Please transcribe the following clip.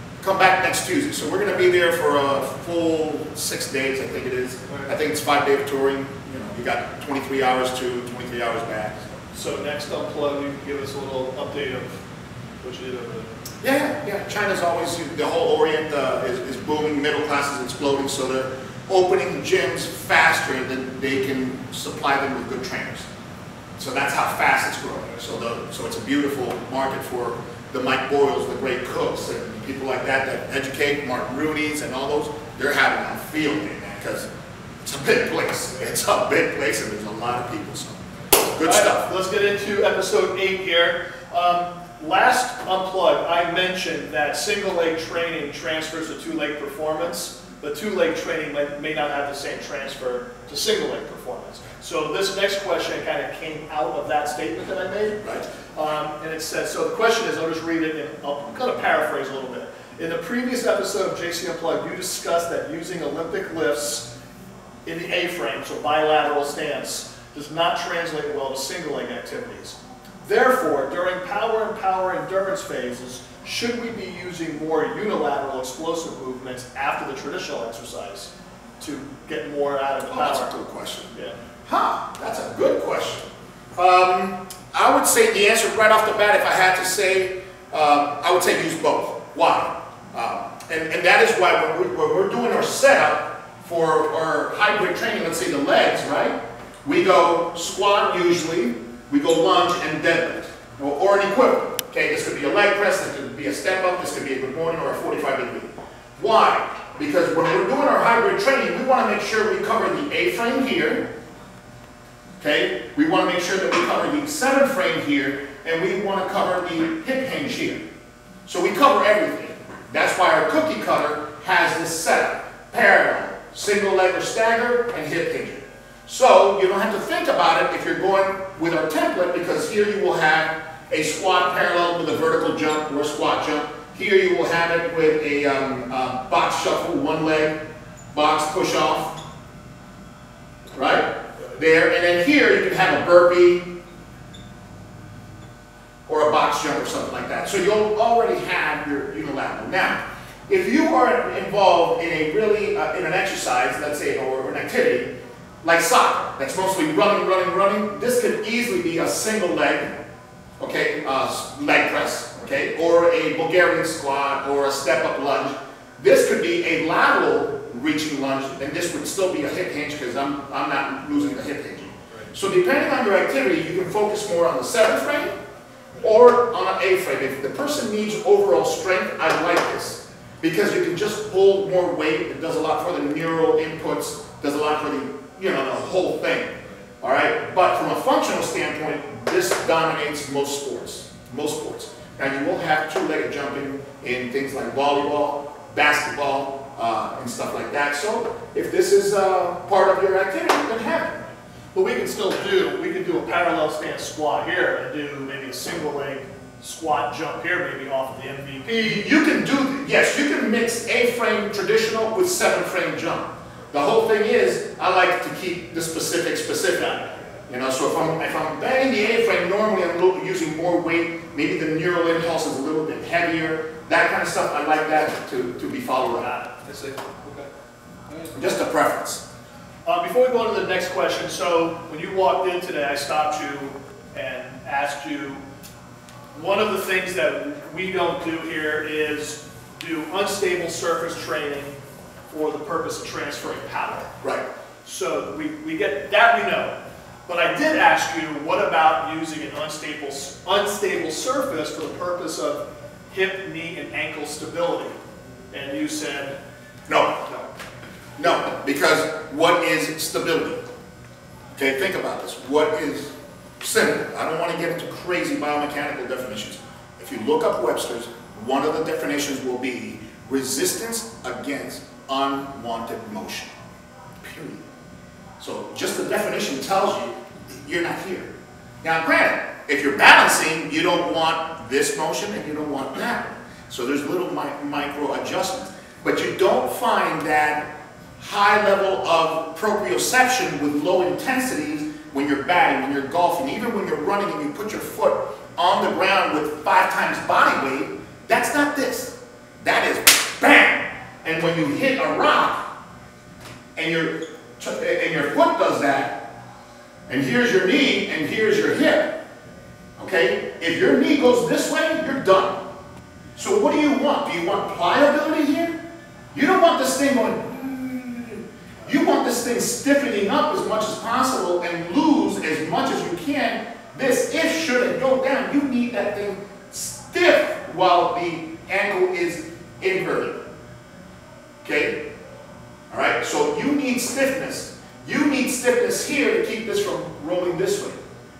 Come back next Tuesday. So we're going to be there for a full six days, I think it is. I think it's five day of touring. You know, you got 23 hours to 23 hours back. So next Unplugged, you can give us a little update of what you did over there. Yeah, yeah. China's always the whole Orient uh, is, is booming. Middle class is exploding, so they're opening gyms faster than they can supply them with good trainers. So that's how fast it's growing. So the, so it's a beautiful market for the Mike Boyles, the Gray Cooks, and people like that that educate. Martin Rooney's and all those. They're having a field day, man, because it's a big place. It's a big place, and there's a lot of people. So good right, stuff. Let's get into episode eight here. Um, last unplugged, I mentioned that single leg training transfers to two leg performance, but two leg training may, may not have the same transfer to single leg performance. So this next question kind of came out of that statement that I made. Right. Um, and it says, so the question is, I'll just read it and I'll kind of paraphrase a little bit. In the previous episode of JC Unplugged, you discussed that using Olympic lifts in the A-frame, so bilateral stance, does not translate well to single leg activities. Therefore, during power and power endurance phases, should we be using more unilateral explosive movements after the traditional exercise to get more out of the Oh, that's a good question. Yeah. Huh, that's a good question. Um, I would say the answer right off the bat, if I had to say, uh, I would say use both. Why? Um, and, and that is why when, we, when we're doing our setup for our hybrid training, let's say the legs, right? We go squat usually, we go lunge and deadlift, or, or an equivalent. Okay, this could be a leg press, this could be a step up, this could be a good morning or a 45 degree. Why? Because when we're doing our hybrid training, we want to make sure we cover the A-frame here, Okay, we want to make sure that we cover the seven frame here, and we want to cover the hip hinge here. So we cover everything. That's why our cookie cutter has this setup. Parallel, single leg or stagger, and hip hinge. So you don't have to think about it if you're going with our template, because here you will have a squat parallel with a vertical jump or a squat jump. Here you will have it with a um, uh, box shuffle, one leg, box push off, right? There, and then here you can have a burpee or a box jump or something like that. So you'll already have your unilateral. Now, if you are involved in a really, uh, in an exercise, let's say, or an activity, like soccer, that's mostly running, running, running, this could easily be a single leg, okay, uh, leg press, okay, or a Bulgarian squat or a step-up lunge. This could be a lateral reaching lunge, and this would still be a hip hinge because I'm, I'm not losing the hip hinge. So depending on your activity, you can focus more on the seventh frame or on an A frame. If the person needs overall strength, I like this because you can just pull more weight. It does a lot for the neural inputs, does a lot for the, you know, the whole thing. All right, but from a functional standpoint, this dominates most sports, most sports. Now you will have two-legged jumping in things like volleyball, basketball, uh, and stuff like that. So if this is uh, part of your activity, then have it. But we can still do, we can do a parallel stance squat here and do maybe a single leg squat jump here, maybe off of the MVP. You can do, yes, you can mix A-frame traditional with seven-frame jump. The whole thing is, I like to keep the specific specific. You know, so if I'm, if I'm banging the A-frame, normally I'm using more weight, maybe the neural impulse is a little bit heavier, that kind of stuff, I like that to, to be followed up. Got it. I see. Okay. Just a preference. Uh, before we go on to the next question, so when you walked in today, I stopped you and asked you, one of the things that we don't do here is do unstable surface training for the purpose of transferring power. Right. So we, we get, that we know. But I did ask you, what about using an unstable, unstable surface for the purpose of hip, knee, and ankle stability? And you said, No, no. no, because what is stability? Okay, think about this. What is simple? I don't want to get into crazy biomechanical definitions. If you look up Webster's, one of the definitions will be resistance against unwanted motion. period. So just the definition tells you you're not here. Now, granted, if you're balancing, you don't want this motion and you don't want that. So there's little mi micro adjustments. But you don't find that high level of proprioception with low intensities when you're batting, when you're golfing, even when you're running and you put your foot on the ground with five times body weight, that's not this. That is bam! And when you hit a rock and your, and your foot does that, and here's your knee and here's your hip, okay? If your knee goes this way, you're done. So what do you want? Do you want pliability here? You don't want this thing going, you want this thing stiffening up as much as possible and lose as much as you can. This, if should it go down, you need that thing stiff while the ankle is inverted. Okay? All right, so you need stiffness. You need stiffness here to keep this from rolling this way.